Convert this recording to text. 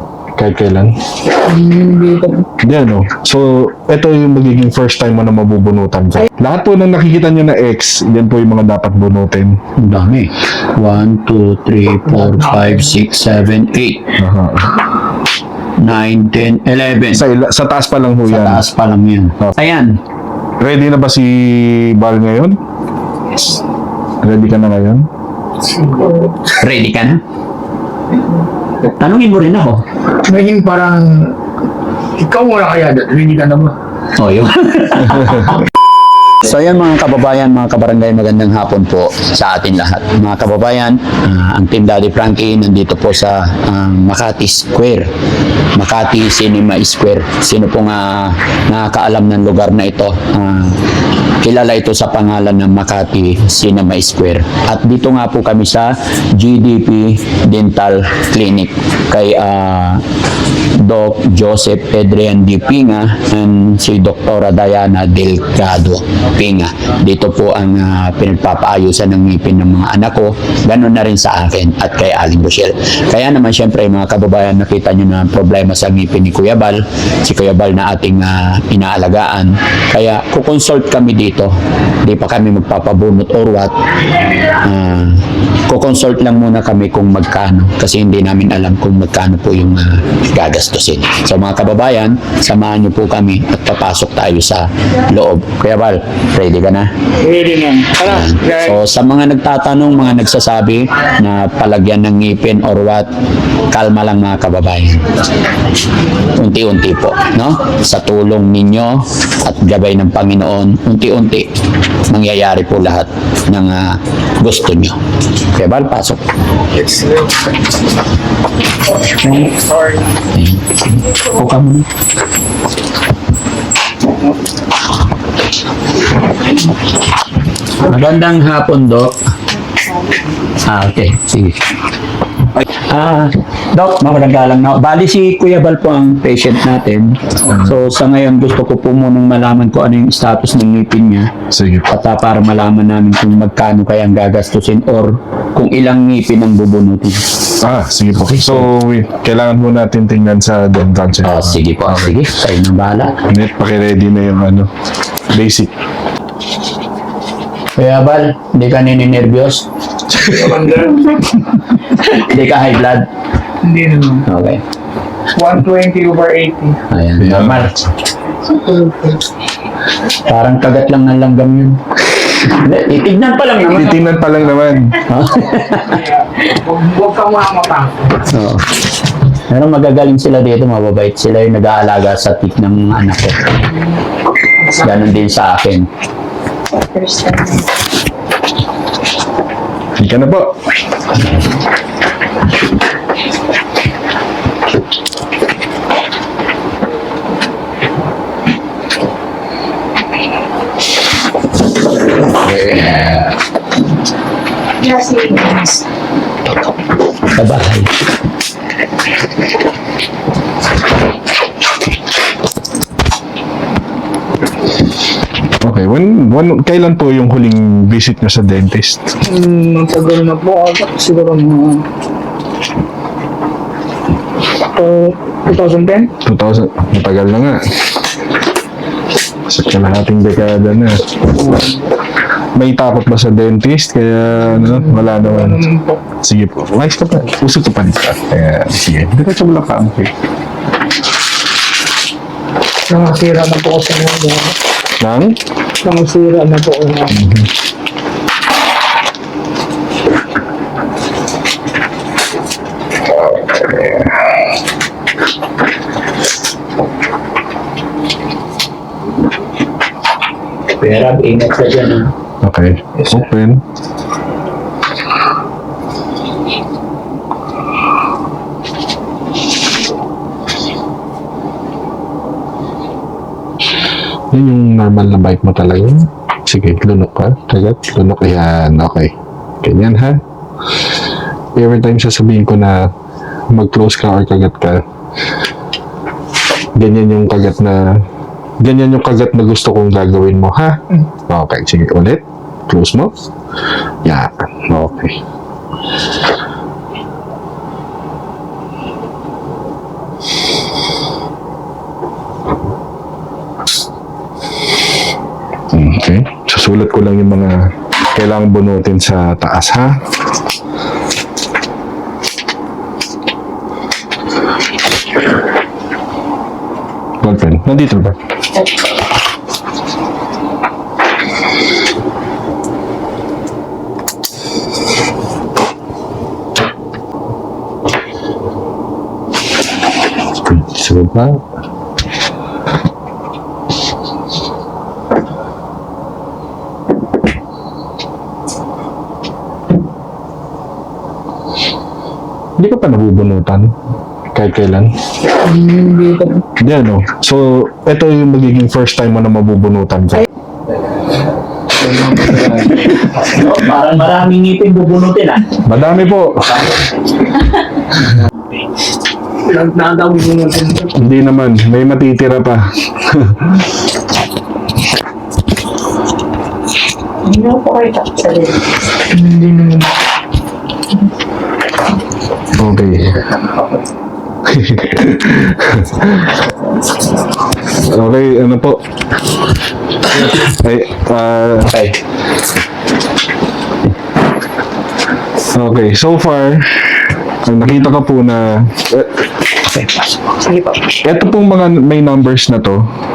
Kahit kailan? Hindi ko. Hindi ano. So, ito yung magiging first time mo na mabubunutan ka. Lahat po ng nakikita nyo na X, yan po yung mga dapat bunutin. Ang dami. 1, 2, 3, 4, 5, 6, 7, 8, Aha. 9, 10, 11. Sa, ila- sa taas pa lang po Sa yan. taas pa lang yan. Oh. Ayan. Ready na ba si Bal ngayon? Ready ka na ngayon? Ready ka na? Tanungin mo rin ako. Ngayon parang, ikaw muna kaya, hindi ka na ba? Oh, yun. So yan mga kababayan, mga kabarangay, magandang hapon po sa atin lahat. Mga kababayan, ah, ang Team Daddy Frankie nandito po sa ah, Makati Square. Makati Cinema Square. Sino pong uh, nakakaalam ng lugar na ito? Ah, kilala ito sa pangalan ng Makati Cinema Square. At dito nga po kami sa GDP Dental Clinic kay ah, Doc Joseph Adrian D. Pinga and si Dr. Diana Delgado Pinga. Dito po ang ah, pinagpapaayusan ng ngipin ng mga anak ko. Ganon na rin sa akin at kay Aling Rochelle. Kaya naman syempre mga kababayan nakita nyo na problema sa ngipin ni Kuya Bal. Si Kuya Bal na ating ah, inaalagaan. Kaya kukonsult kami dito. Di pa kami magpapabunot or what. Ah, kukonsult lang muna kami kung magkano kasi hindi namin alam kung magkano po yung ah, gagastusin. So mga kababayan, samahan niyo po kami at papasok tayo sa loob. Kuya Bal, ready ka na? Ready na. Tara. So sa mga nagtatanong, mga nagsasabi na palagyan ng ngipin or what, kalma lang mga kababayan. Unti-unti po, no? Sa tulong ninyo at gabay ng Panginoon, unti-unti mangyayari po lahat ng ah, gusto nyo. Kaya Bal, pasok. Sorry. Ayan. Upo ka muna. Magandang hapon, Doc. Ah, okay. Sige. Ah, Doc, magandang galang na. Bali si Kuya Bal po ang patient natin. So, sa ngayon, gusto ko po munang malaman kung ano yung status ng ngipin niya. Sige po. At ah, para malaman namin kung magkano kaya ang gagastusin or kung ilang ngipin ang bubunutin. Ah, sige po. So, wait, kailangan mo natin tingnan sa dental check. Ah, sige po. Sige, kayo nang bahala. Net, pakiready na yung ano, basic. Kuya Bal, hindi ka nininervyos? Hindi ka high blood? Hindi naman. Okay. 120 over 80. Ayan, Yeah. normal. Parang kagat lang ng langgam yun. Titignan pa lang naman. Titingnan pa lang naman. Huwag kang mamatakot. Oo. Pero magagaling sila dito, mababait sila yung nag-aalaga sa tik ng mga anak ko. Ganon din sa akin. Hindi ka na po. Sa bahay. Okay, when, when, kailan po yung huling visit nyo sa dentist? Hmm, ang tagal na po. ata. Siguro mga... Uh, 2010? 2000, matagal na nga. Sa kalahating dekada na. May takot ba sa dentist? Kaya, ano, wala naman. Ano? Sige po. Nice ka pa. Puso ka pa nito. Kaya, sige. Diretso mo lang pa. Okay. Nangasira na po ako sa mga Nang? Nangasira na po ako. Pero ingat ka dyan. Okay. Open. Yun yung normal na bite mo talaga. Sige, lunok ka. Kagat, lunok. Ayan, okay. Ganyan ha. Every time sasabihin ko na mag-close ka or kagat ka, ganyan yung kagat na Ganyan yung kagat na gusto kong gagawin mo, ha? Mm. Okay, sige ulit. Close mo. Yan. Okay. Okay. Susulat ko lang yung mga kailangan bunutin sa taas ha. Boyfriend, nandito ba? Ba? Hindi ka pa nabubunutan? Kahit kailan? Hindi ko. Hindi ano. So, ito yung magiging first time mo na mabubunutan ka. Parang maraming ngipin bubunutin ah. Madami po. Na. Hindi naman. May matitira pa. Hindi mo po kayo. Hindi naman. Okay. okay, ano po? Ay, ah, Okay. okay, so far, nakita ko po na, eh, Sige po. Ito pong mga may numbers na to,